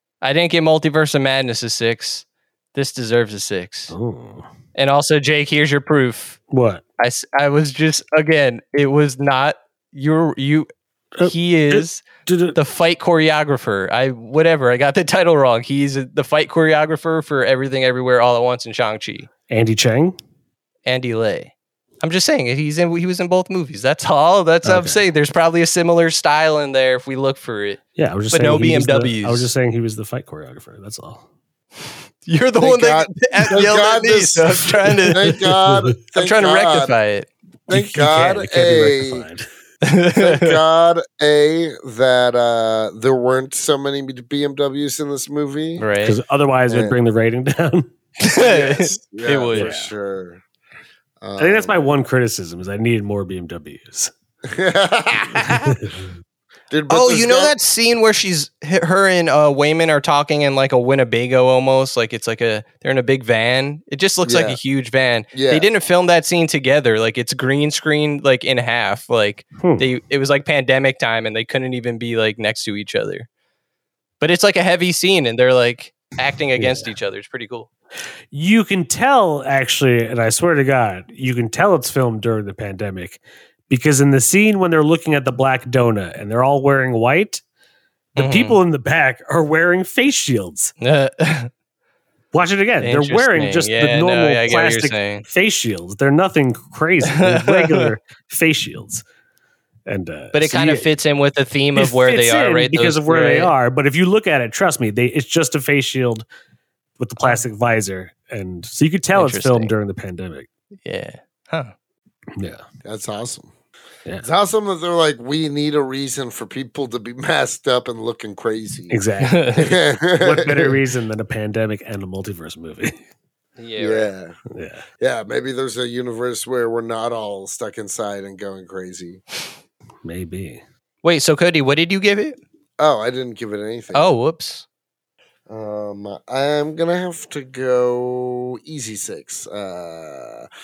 I didn't get Multiverse of Madness a six. This deserves a six. Oh, And also, Jake, here's your proof. what? I, s- I was just again it was not your you Uh, he is Did it- the fight choreographer i whatever i got the title wrong he's the fight choreographer for everything everywhere all at once in shang-chi Andy Chang? andy lay i'm just saying he's in he was in both movies that's all that's what i'm Okay. saying there's probably a similar style in there if we look for it Yeah, I was just But saying no he was the- BMWs. I was just saying he was the fight choreographer. That's all. you're the Thank one that Thank yelled God at me this- so i'm trying to Thank God. i'm Thank trying to God. rectify it Thank You- you God. can't- it a, can't be rectified. thank God. A that uh, there weren't so many BMWs in this movie. right because otherwise it would Yeah. bring the rating down. Yes. It would. for Yeah. sure. I think that's Um, my one criticism is I needed more BMWs. my. Um, Hmm. Dude, but Oh, this you know guy- that scene where she's h- her and uh, Wayman are talking in like a Winnebago almost, like it's like a they're in a big van. It just looks like Yeah. a huge van. Yeah. They didn't film that scene together. Like it's green screen, like in half. Like Hmm. they, it was like pandemic time, and they couldn't even be like next to each other. But it's like a heavy scene, and they're like acting against each other. It's pretty cool. You can tell, actually, and I swear to God, you can tell it's filmed during the pandemic because in the scene when they're looking at the black donut and they're all wearing white, the Mhm. people in the back are wearing face shields. Watch it again. They're wearing Interesting. just Yeah, the no, normal yeah, I get what you're plastic saying. face shields. They're nothing crazy, They're regular face shields. And uh, But it so kind of you- fits in with the theme it of where they fits are, in right? Because Those- of where they right. are. But if you look at it, trust me, they it's just a face shield with the plastic visor, and so you could tell it's Interesting. filmed during the pandemic. Yeah. Huh. Yeah, That's awesome. Yeah. It's awesome that they're like, we need a reason for people to be masked up and looking crazy. exactly. what better reason than a pandemic and a multiverse movie? yeah. right. Yeah. yeah, Yeah. Maybe there's a universe where we're not all stuck inside and going crazy. maybe. Wait, so Cody, what did you give it? Oh, I didn't give it anything. Oh, whoops. Um, I'm gonna have to go easy six. Uh,